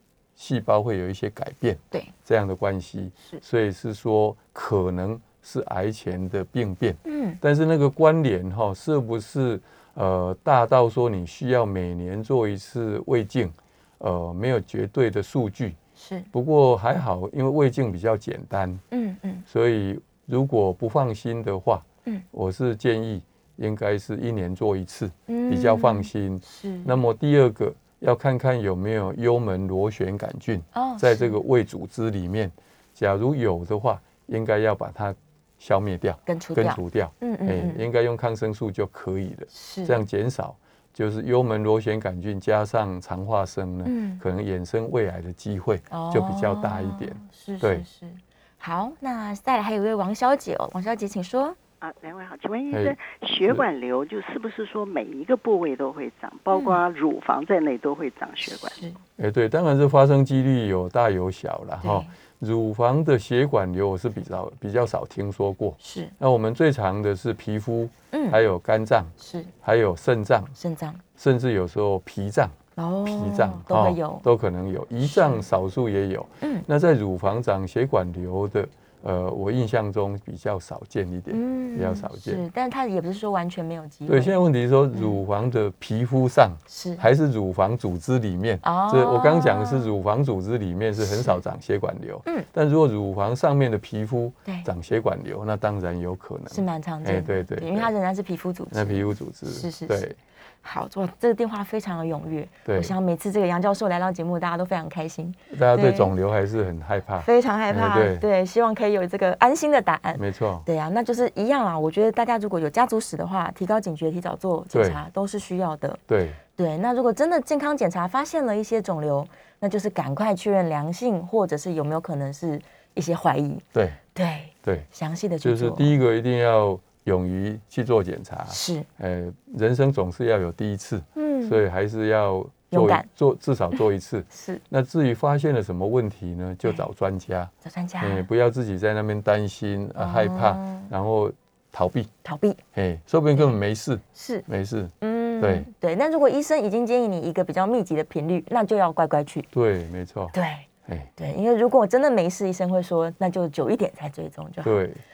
细胞会有一些改变，对这样的关系，所以是说可能是癌前的病变，嗯，但是那个关联哈、是不是呃大到说你需要每年做一次胃镜？呃，没有绝对的数据，是，不过还好，因为胃镜比较简单，嗯嗯所以如果不放心的话，嗯，我是建议应该是一年做一次，嗯，比较放心。是，那么第二个要看看有没有幽门螺旋杆菌哦在这个胃组织里面，假如有的话，应该要把它消灭掉、根除根掉，除掉。嗯嗯哎嗯，应该用抗生素就可以了，是这样减少。就是幽门螺旋杆菌加上肠化生呢，嗯可能衍生胃癌的机会就比较大一点。哦是是对是。好，那再来还有一位王小姐哦，王小姐请说。啊，两位好，请问医哎生，血管瘤就是不是说每一个部位都会长，包括乳房在内都会长血管？是，哎、对，当然是发生几率有大有小了哈对。乳房的血管瘤我是比较比较少听说过。是，那我们最常的是皮肤，嗯还有肝脏，是还有肾脏，肾脏，甚至有时候脾脏、哦，脾脏、都哦会有，都可能有，胰脏少数也有。嗯那在乳房长血管瘤的，呃，我印象中比较少见一点，嗯比较少是，见。嗯但它也不是说完全没有机会。对，现在问题是说乳房的皮肤上，是还是乳房组织里面。哦这我刚讲的是乳房组织里面是很少长血管瘤。嗯，但如果乳房上面的皮肤对长血管瘤，那当然有可能是蛮常见哎的，对对因为对它仍然是皮肤组织。那皮肤组织是是是对好，哇，这个电话非常的踊跃。对我想每次这个杨教授来到节目，大家都非常开心，大家对对肿瘤还是很害怕。非常害哎怕。对嗯对，希望可以有这个安心的答案。没错，对啊，那就是一样啦。我觉得大家如果有家族史的话，提高警觉，提早做检查都是需要的。对对，那如果真的健康检查发现了一些肿瘤，那就是赶快确认良性，或者是有没有可能是一些怀疑。对对，对，详细的去就做。是第一个一定要勇于去做检查。是，呃，人生总是要有第一次，嗯所以还是要勇做一敢做至少做一次。 是那至于发现了什么问题呢，就对找专家。找专家、哎，不要自己在那边担心、啊、害怕哦，然后逃避，逃避哎，说不定根本没事，是。没事。嗯对对，那如果医生已经建议你一个比较密集的频率，那就要乖乖去。对，没错，对哎，对，因为如果真的没事，医生会说那就久一点才追踪就好。对